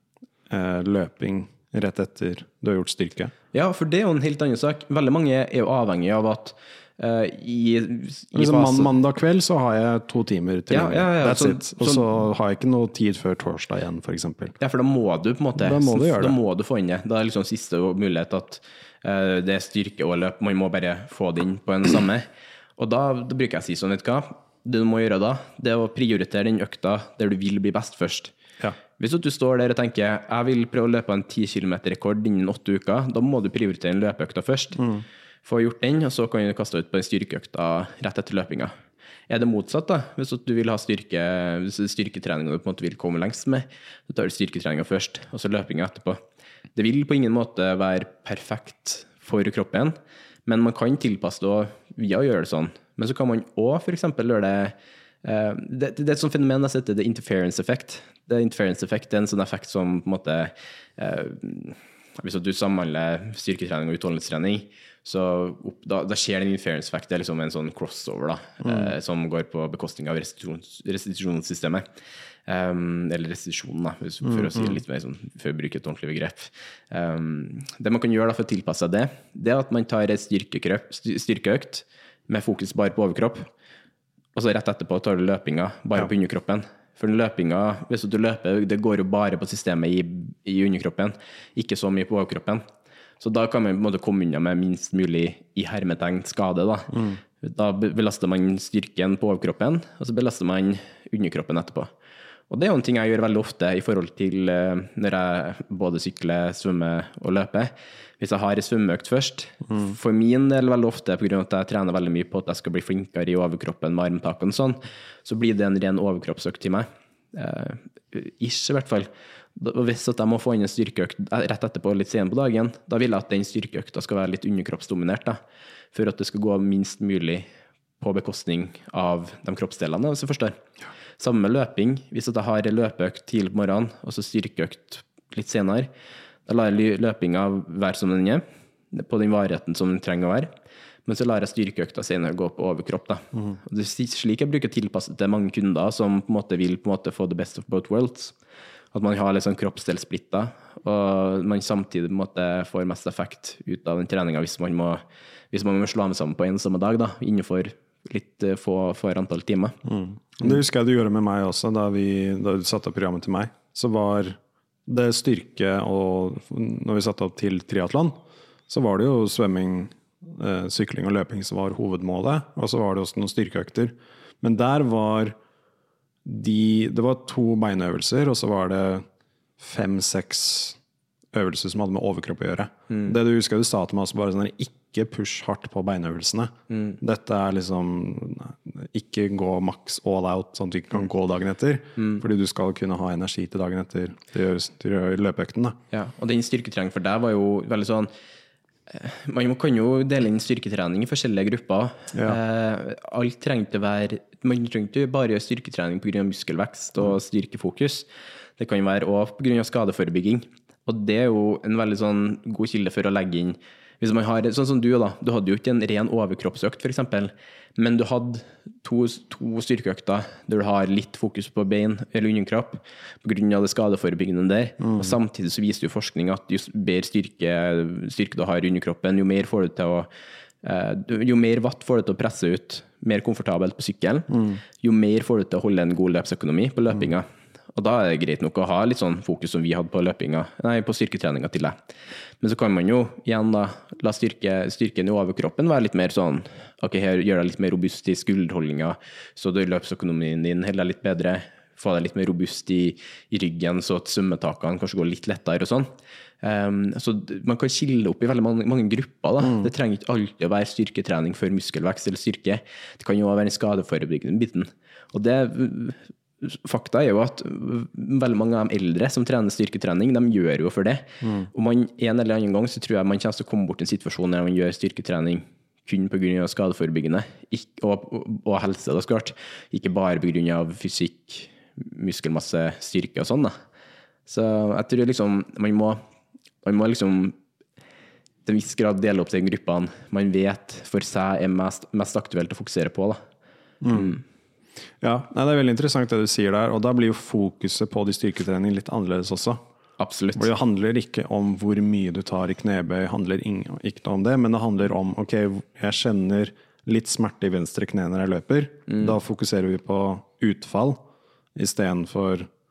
eh, løping rett etter du har gjort styrke? Ja, for det er jo en helt annen sak. Veldig mange er jo avhengig av at uh, i, i Liksom, man, mandag kveld så har jeg to timer til Ja, ja, ja, That's så, it. Og så har jeg ikke noe tid før torsdag igjen, f.eks. Ja, for da må du på en måte Da må du gjøre da må du få inn det. Da er liksom siste mulighet at uh, det er styrke og løp. Man må bare få det inn på en samme. Og da, da bruker jeg å si sånn, vet du hva. Det du må gjøre da, det er å prioritere den økta der du vil bli best først. Hvis du står der og tenker jeg vil prøve å løpe en 10 km-rekord innen åtte uker, da må du prioritere en løpeøkta først. Få gjort den, og så kan du kaste ut på den styrkeøkta rett etter løpinga. Er det motsatt, da? Hvis du vil ha styrke, hvis det er styrketreninga du på en måte vil komme lengst med, så tar du styrketreninga først, og så løpinga etterpå. Det vil på ingen måte være perfekt for kroppen, men man kan tilpasse det via å gjøre det sånn. Men så kan man òg f.eks. gjøre det Eh, det, det er et sånt fenomen jeg heter the interference effect. The interference effect er en sånn effekt som på en måte eh, Hvis du samhandler styrketrening og utholdenhetstrening, så opp, da, da skjer den interference effect. Det er liksom en sånn crossover da, eh, som går på bekostning av restitusjons, restitusjonssystemet. Um, eller restitusjonen, da, hvis- for å si det litt mer sånn, for å bruke et ordentlig begrep. Um, det man kan gjøre da for å tilpasse seg det, det er at man tar et styrkekrøp- styrkeøkt med fokus bare på overkropp. Og så rett etterpå tar du løpinga bare på underkroppen. For løpinga, hvis du løper, det går jo bare på systemet i, i underkroppen, ikke så mye på overkroppen. Så da kan man på en måte komme unna med minst mulig i hermetegn skade. Da, da belaster man styrken på overkroppen, og så belaster man underkroppen etterpå. Og det er jo en ting jeg gjør veldig ofte i forhold til eh, når jeg både sykler, svømmer og løper. Hvis jeg har en svømmeøkt først, for min del veldig ofte pga. at jeg trener veldig mye på at jeg skal bli flinkere i overkroppen med armtakene og sånn, så blir det en ren overkroppsøkt til meg. Eh, ish, i hvert fall. Hvis at jeg må få inn en styrkeøkt rett etterpå, litt senere på dagen, da vil jeg at den styrkeøkta skal være litt underkroppsdominert. da, For at det skal gå minst mulig på bekostning av de kroppsdelene, hvis du forstår. Samme løping. Hvis at jeg har løpeøkt tidlig på morgenen, og så styrkeøkt litt senere, da lar jeg løpinga være som den er, på den varigheten som den trenger å være. Men så lar jeg styrkeøkta senere gå på overkropp. Da. Og det er slik jeg bruker å tilpasse til mange kunder som på en måte vil på en måte få the best of both worlds. At man har litt sånn kroppsdelssplitta, og man samtidig på en måte får mest effekt ut av den treninga hvis man må, hvis man må slå dem sammen på en samme dag, da, innenfor litt eh, få, få antall timer. Det husker jeg du gjorde med meg også, da, vi, da du satte opp programmet til meg. Så var det styrke og Når vi satte opp til triatlon, så var det jo svømming, eh, sykling og løping som var hovedmålet. Og så var det også noen styrkeøkter. Men der var de Det var to beinøvelser, og så var det fem-seks øvelser som hadde med overkropp å gjøre. Det du husker du sa til meg også, bare sånn ikke push hardt på beinøvelsene. Dette er liksom Ikke gå maks all out, sånn at du ikke kan gå dagen etter. Fordi du skal kunne ha energi til dagen etter til til løpeøkten. Da. Ja, og den styrketreningen for deg var jo veldig sånn eh, Man kan jo dele inn styrketrening i forskjellige grupper. Eh, alt trengte å være Man trengte ikke bare gjøre styrketrening pga. muskelvekst og styrkefokus. Det kan være òg pga. skadeforebygging. Og det er jo en veldig sånn god kilde for å legge inn hvis man har, Sånn som du, da. Du hadde jo ikke en ren overkroppsøkt, f.eks. Men du hadde to, to styrkeøkter der du har litt fokus på bein eller underkropp pga. det skadeforebyggende der. Og samtidig så viser jo forskning at jo bedre styrke, styrke du har i underkroppen, jo mer får du til å eh, jo mer watt får du til å presse ut mer komfortabelt på sykkelen, jo mer får du til å holde en god løpsøkonomi på løpinga. Og da er det greit nok å ha litt sånn fokus som vi hadde på løpinga, nei, på styrketreninga til deg. Men så kan man jo igjen da la styrke, styrken i overkroppen være litt mer sånn Ok, her gjør deg litt mer robust i skulderholdninga, så løpsøkonomien din holder deg litt bedre. Få deg litt mer robust i, i ryggen, så at svømmetakene kanskje går litt lettere og sånn. Um, så man kan skille opp i veldig mange, mange grupper. Da. Det trenger ikke alltid å være styrketrening for muskelvekst eller styrke. Det kan jo også være den skadeforebyggende biten. Og det Fakta er jo at veldig mange av de eldre som trener styrketrening, de gjør jo for det. Og man, en eller annen gang så tror jeg man kommer til å komme bort i en situasjon der man gjør styrketrening kun pga. skadeforebyggende ikk- og, og, helse, da, så klart. Ikke bare pga. fysikk, muskelmasse, styrke og sånn. da. Så jeg tror liksom man må, man må liksom til en viss grad dele opp de gruppene man vet for seg er mest, mest aktuelt å fokusere på. da. Ja, nei, Det er veldig interessant det du sier der, og da blir jo fokuset på de styrketrening litt annerledes også. Absolutt. For det handler ikke om hvor mye du tar i knebøy, handler ikke om det, men det handler om ok, jeg kjenner litt smerte i venstre kne når jeg løper. Da fokuserer vi på utfall istedenfor